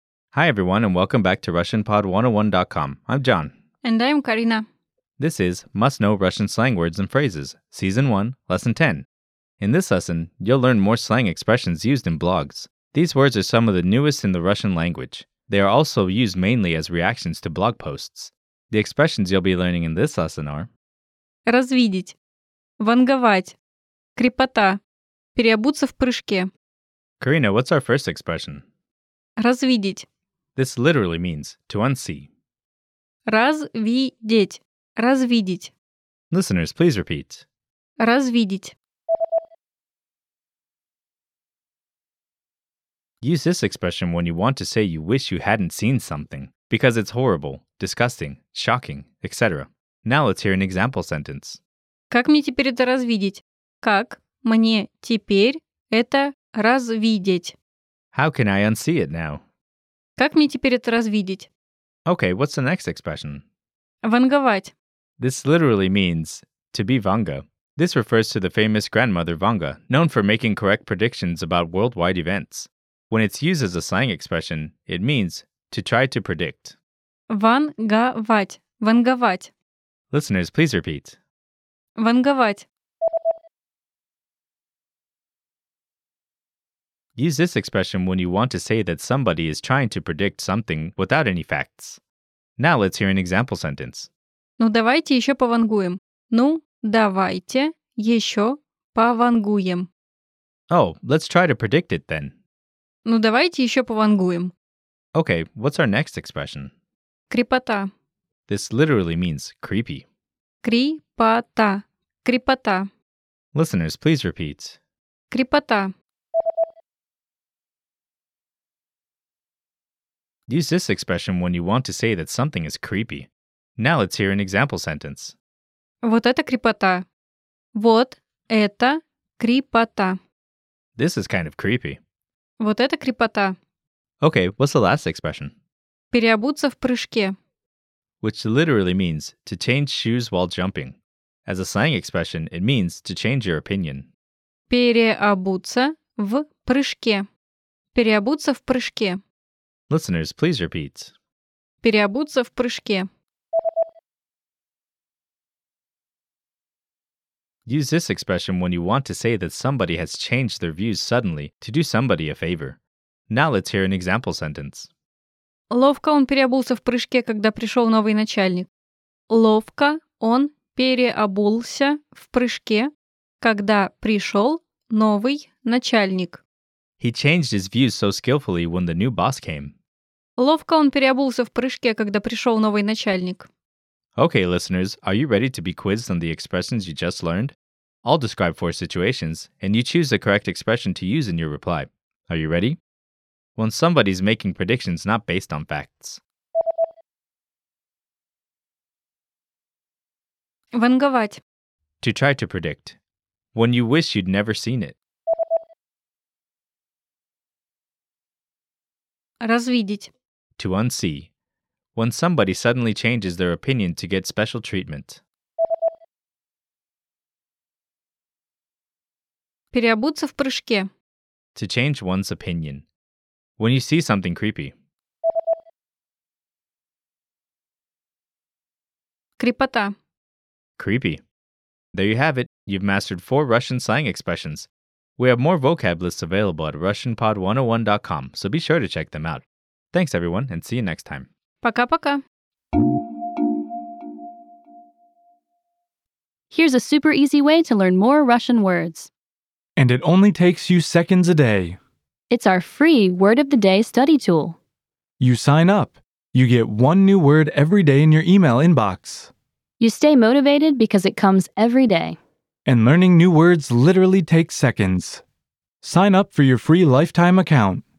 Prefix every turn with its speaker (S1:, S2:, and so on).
S1: Hi, everyone, and welcome back to RussianPod101.com. I'm John.
S2: And I'm Karina.
S1: This is Must Know Russian Slang Words and Phrases, Season 1, Lesson 10. In this lesson, you'll learn more slang expressions used in blogs. These words are some of the newest in the Russian language. They are also used mainly as reactions to blog posts. The expressions you'll be learning in this lesson are
S2: Развидеть. Ванговать. Крепота. Переобуться в прыжке.
S1: Karina, what's our first expression?
S2: Развидеть.
S1: This literally means to unsee.
S2: Развидеть. Развидеть.
S1: Listeners, please repeat.
S2: Развидеть.
S1: Use this expression when you want to say you wish you hadn't seen something because it's horrible, disgusting, shocking, etc. Now let's hear an example sentence.
S2: Как мне теперь это развидеть? Как мне теперь это развидеть?
S1: How can I unsee it now?
S2: Как мне теперь это развидеть?
S1: Okay, what's the next expression?
S2: Ванговать.
S1: This literally means to be Vanga. This refers to the famous grandmother Vanga, known for making correct predictions about worldwide events. When it's used as a slang expression, it means to try to predict.
S2: Ванговать. Ванговать.
S1: Listeners, please repeat.
S2: Ванговать.
S1: Use this expression when you want to say that somebody is trying to predict something without any facts. Now let's hear an example sentence.
S2: Ну давайте еще повангуем. Ну давайте еще повангуем.
S1: Oh, let's try to predict it then.
S2: Ну давайте еще повангуем.
S1: Okay, what's our next expression?
S2: Крепота.
S1: This literally means creepy.
S2: Крепота. Крепота.
S1: Listeners, please repeat.
S2: Крепота.
S1: Use this expression when you want to say that something is creepy. Now let's hear an example sentence.
S2: Вот это крепота. Вот это крепота.
S1: This is kind of creepy.
S2: Вот это крепота.
S1: Okay, what's the last expression?
S2: Переобуться в прыжке.
S1: Which literally means to change shoes while jumping. As a slang expression, it means to change your opinion.
S2: Переобуться в прыжке. Переобуться в прыжке.
S1: Listeners, please repeat.
S2: Переобуться в прыжке.
S1: Use this expression when you want to say that somebody has changed their views suddenly to do somebody a favor. Now let's hear an example sentence.
S2: Ловко он переобулся в прыжке, когда пришел новый начальник. Ловко он переобулся в прыжке, когда пришел новый начальник.
S1: He changed his views so skillfully when the new boss came.
S2: Ловко он переобулся в прыжке, когда пришел новый начальник.
S1: Okay, listeners, are you ready to be quizzed on the expressions you just learned? I'll describe four situations, and you choose the correct expression to use in your reply. Are you ready? When somebody's making predictions not based on facts.
S2: Ванговать.
S1: To try to predict. When you wish you'd never seen it.
S2: Развидеть.
S1: To unsee. When somebody suddenly changes their opinion to get special treatment.
S2: Переобуться в прыжке.
S1: To change one's opinion. When you see something creepy.
S2: Крепота.
S1: Creepy. There you have it. You've mastered four Russian slang expressions. We have more vocab lists available at RussianPod101.com, so be sure to check them out. Thanks, everyone, and see you next time.
S2: Пока-пока.
S3: Here's a super easy way to learn more Russian words.
S4: And it only takes you seconds a day.
S3: It's our free Word of the Day study tool.
S4: You sign up. You get one new word every day in your email inbox.
S3: You stay motivated because it comes every day.
S4: And learning new words literally takes seconds. Sign up for your free lifetime account.